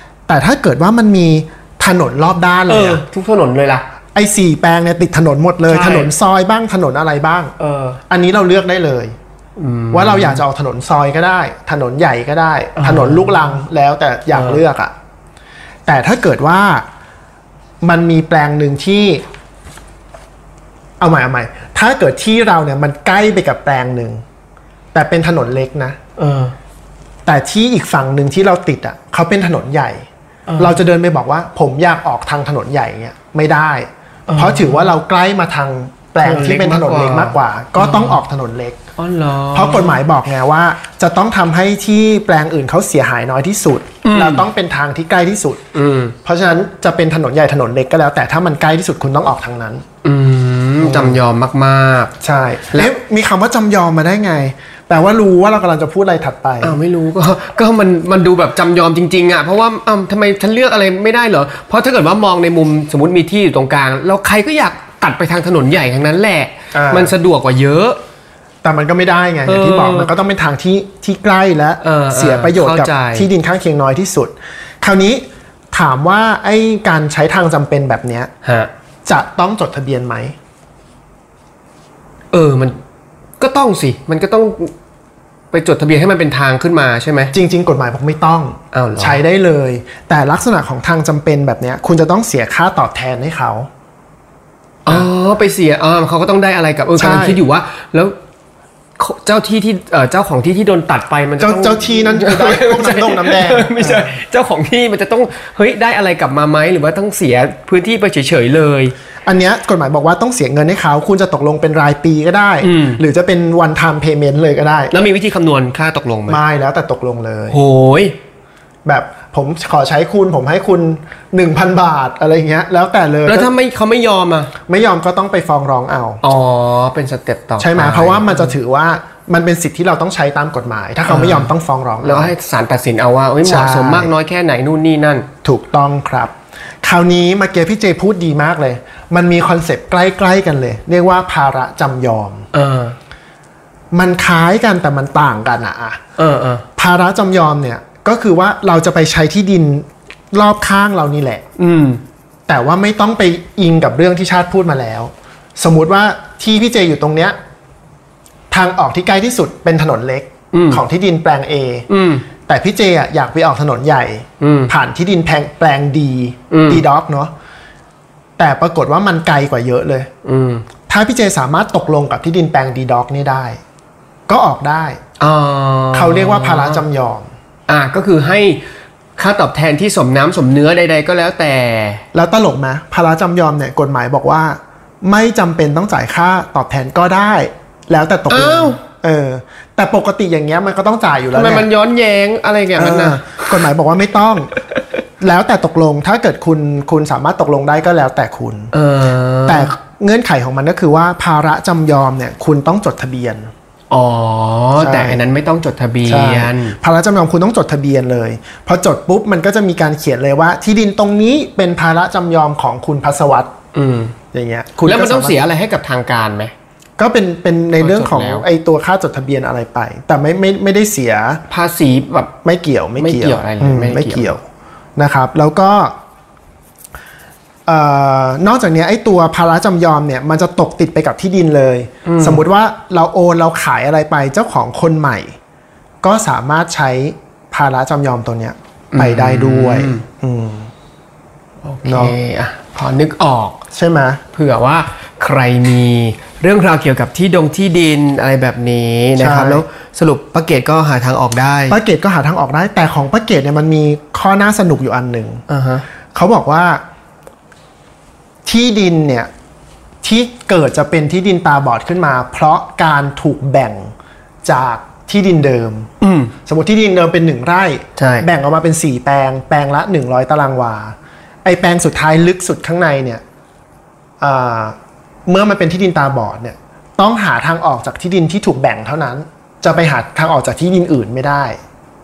แต่ถ้าเกิดว่ามันมีถนนรอบด้าน เอ เลย อ อะ ทุกถนนเลยล่ะ ไอ้สี่แปลงเนี่ยติดถนนหมดเลย ใช่ ถนนซอยบ้างถนนอะไรบ้าง เออ อันนี้เราเลือกได้เลย ว่าเราอยากจะออกถนนซอยก็ได้ ถนนใหญ่ก็ได้ ถนนลูกลังแล้วแต่อยาก เออ เลือกอะแต่ถ้าเกิดว่ามันมีแปลงหนึ่งที่ เอาใหม่เอาใหม่ถ้าเกิดที่เราเนี่ยมันใกล้ไปกับแปลงหนึ่งแต่เป็นถนนเล็กนะ เออ แต่ที่อีกฝั่งหนึ่งที่เราติดอ่ะเขาเป็นถนนใหญ่ เราจะเดินไปบอกว่า ผมอยากออกทางถนนใหญ่เนี่ยไม่ได้ เพราะถือว่าเราใกล้มาทาง แปลงที่เป็นถนนเล็กมากกว่า ก็ต้องออกถนนเล็ก อ๋อเหรอ เพราะกฎหมายบอกไงว่า จะต้องทำให้ที่แปลงอื่นเขาเสียหายน้อยที่สุดแล้วต้องเป็นทางที่ใกล้ที่สุดเพราะฉะนั้นจะเป็นถนนใหญ่ถนนเล็กก็แล้ว แต่ถ้ามันใกล้ที่สุดคุณต้องออกทางนั้น อืมจำยอมมาก ใช่แล้วมีคำว่าจำยอมมาได้ไง แปลว่ารู้ว่าเรากำลังจะพูดอะไรถัดไป ๆอ้าวไม่รู้ก็ ก็มันมันดูแบบจำยอมจริงๆอ่ะเพราะว่าอ้าวทำไมฉันเลือกอะไรไม่ได้เหรอ เพราะถ้าเกิดว่ามองในมุมสมมติมีที่อยู่ตรงกลาง แล้วใครก็อยากตัดไปทางถนนใหญ่ทางนั้นแหละ อ่ามั มันสะดวกกว่าเยอะ แต่มันก็ไม่ได้ไงอย่างที่บอก เออ มันก็ต้องเป็นทางที่ที่ใกล้และ เออเออ เสียประโยชน์กับ เข้าใจ ที่ดินข้างเคียงน้อยที่สุด คราวนี้ถามว่าไอ้การใช้ทางจำเป็นแบบเนี้ย ฮะ จะต้องจดทะเบียนไหม เออมันก็ต้องสิ มันก็ต้องไปจดทะเบียนให้มันเป็นทางขึ้นมาใช่ไหม จริง ๆ กฎหมายบอกไม่ต้อง อ้าวเหรอ ใช้ได้เลย แต่ลักษณะของทางจำเป็นแบบเนี้ยคุณจะต้องเสียค่าตอบแทนให้เขา อ๋อไปเสียเออเขาก็ต้องได้อะไรกลับเออ ใช่ กำลังคิดอยู่ว่า แล้วเขาเจ้าที่ที่เอ่อเจ้าของที่ที่โดนตัดไปมันจะ เจ้า ต้อง เจ้าที่นั้นจะได้พวกน้ำดงน้ำแดง ไม่ใช่เจ้าของที่มันจะต้องเฮ้ยได้อะไรกลับมาไหมหรือว่าต้องเสียพื้นที่ไปเฉยๆเลย อันเนี้ยกฎหมายบอกว่าต้องเสียเงินให้เขา คุณจะตกลงเป็นรายปีก็ได้ อืม หรือจะเป็น one time payment เลยก็ได้ แล้วมีวิธีคำนวณค่าตกลงไหม ไม่แล้วแต่ตกลงเลย โหย แบบผมขอใช้คุณผมให้คุณ 1,000 บาทอะไรเงี้ย แล้วแต่เลย แล้วถ้าไม่เขาไม่ยอมอ่ะ ไม่ยอมก็ต้องไปฟ้องร้องเอา อ๋อเป็นสเต็ปต่อ ใช่ไหม ป เพราะว่ามันจะถือว่ามันเป็นสิทธิ์ที่เราต้องใช้ตามกฎหมาย ถ้าเขาไม่ยอมต้องฟ้องร้องเอา แล้วก็ให้ศาลตัดสินเอาว่าเอ้ยเหมาะสม ใช่ มากน้อยแค่ไหนนู่นนี่นั่น ถูกต้องครับ คราวนี้เมาเกพี่เจพูดดีมากเลย มันมีคอนเซปต์ใกล้ๆกันเลย เรียกว่าภาระจำยอม เออ มันคล้ายกันแต่มันต่างกันอะอะ เออเออ ภาระจำยอมเนี่ยก็คือว่าเราจะไปใช้ที่ดินรอบข้างเรานี่แหละ อืม แต่ว่าไม่ต้องไปอิงกับเรื่องที่ชาติพูดมาแล้ว สมมุติว่าที่พี่เจอยู่ตรงเนี้ยทางออกที่ใกล้ที่สุดเป็นถนนเล็ก อืม ของที่ดินแปลง A อืม แต่พี่เจอะอยากไปออกถนนใหญ่ อืม ผ่านที่ดินแพงแปลงดี อืม ดีด็อกเนาะแต่ปรากฏว่ามันไกลกว่าเยอะเลย อืม ถ้าพี่เจสามารถตกลงกับที่ดินแปลงดีด็อกนี่ได้ ก็ออกได้ อ๋อ เขาเรียกว่าภาระจำยอม อ่าก็คือให้ค่าตอบแทนที่สมน้ำสมเนื้อใด ๆ ก็แล้วแต่ แล้วตลกไหมภาระจำยอมเนี่ยกฎหมายบอกว่า ไม่จำเป็นต้องจ่ายค่าตอบแทนก็ได้ แล้วแต่ตกล อ้าง ว เออ แต่ปกติอย่างเงี้ยมันก็ต้องจ่ายอยู่แล้ ทำ ว ไม แหละ มันย้อนแย้งอะไรเงี้ยมันนะ เออกฎหมายบอกว่าไม่ต้อง แล้วแต่ตกลงถ้าเกิดคุณคุณสามารถตกลงได้ก็แล้วแต่คุณ เออ แต่เงื่อนไขของมันก็คือว่าภาระจำยอมเนี่ยคุณต้องจดทะเบียน อ๋อ ใช่ แต่อันนั้นไม่ต้องจดทะเบีย ใช่ น ภาระจำยอมคุณต้องจดทะเบียนเลยพอจดปุ๊บมันก็จะมีการเขียนเลยว่า ที่ดินตรงนี้เป็นภาระจำยอมของคุณพัสวัตร อืม อย่างเงี้ยคุ แล้วมัน ก็าารถ ต้องเสียอะไรให้กับทางการไหม ก็เป็นเป็นในเรื่องของ จดแล้ว ไอตัวค่าจดทะเบียนอะไรไป แต่ไม่ไม่ไม่ได้เสีย ภาษีแบบ ไม่เกี่ยวไม่เกี่ยว ไม่เกี่ยวอะไรเลย ม ไม่เกี่ยว ไม่เกี่ยวนะครับ แล้วก็เอ่อนอกจากเนี้ยไอ้ตัวภาระจำยอมเนี่ย มันจะตกติดไปกับที่ดินเลย สมมุติว่าเราโอนเราขายอะไรไปเจ้าของคนใหม่ ก็สามารถใช้ภาระจำยอมตัวเนี้ยไปได้ด้วยอืม โอเค เนาะ อ่ะพอนึกออก ใช่ไหม เผื่อว่าใครมีเรื่องราวเกี่ยวกับที่ดงที่ดินอะไรแบบนี้นะครับ แล้วสรุปป้าเกตก็หาทางออกได้ ป้าเกตก็หาทางออกได้ แต่ของป้าเกตเนี่ยมันมีข้อน่าสนุกอยู่อันหนึ่ง อ่าฮะ เขาบอกว่าที่ดินเนี่ย ที่เกิดจะเป็นที่ดินตาบอดขึ้นมา เพราะการถูกแบ่งจากที่ดินเดิม อืม สมมติที่ดินเดิมเป็นหนึ่งไร่ ใช่ แบ่งออกมาเป็น 4 แปลง แปลงละ 100 ตารางวา ไอแปลงสุดท้ายลึกสุดข้างในเนี่ยอ่าเมื่อมันเป็นที่ดินตาบอดเนี่ย ต้องหาทางออกจากที่ดินที่ถูกแบ่งเท่านั้น จะไปหาทางออกจากที่ดินอื่นไม่ได้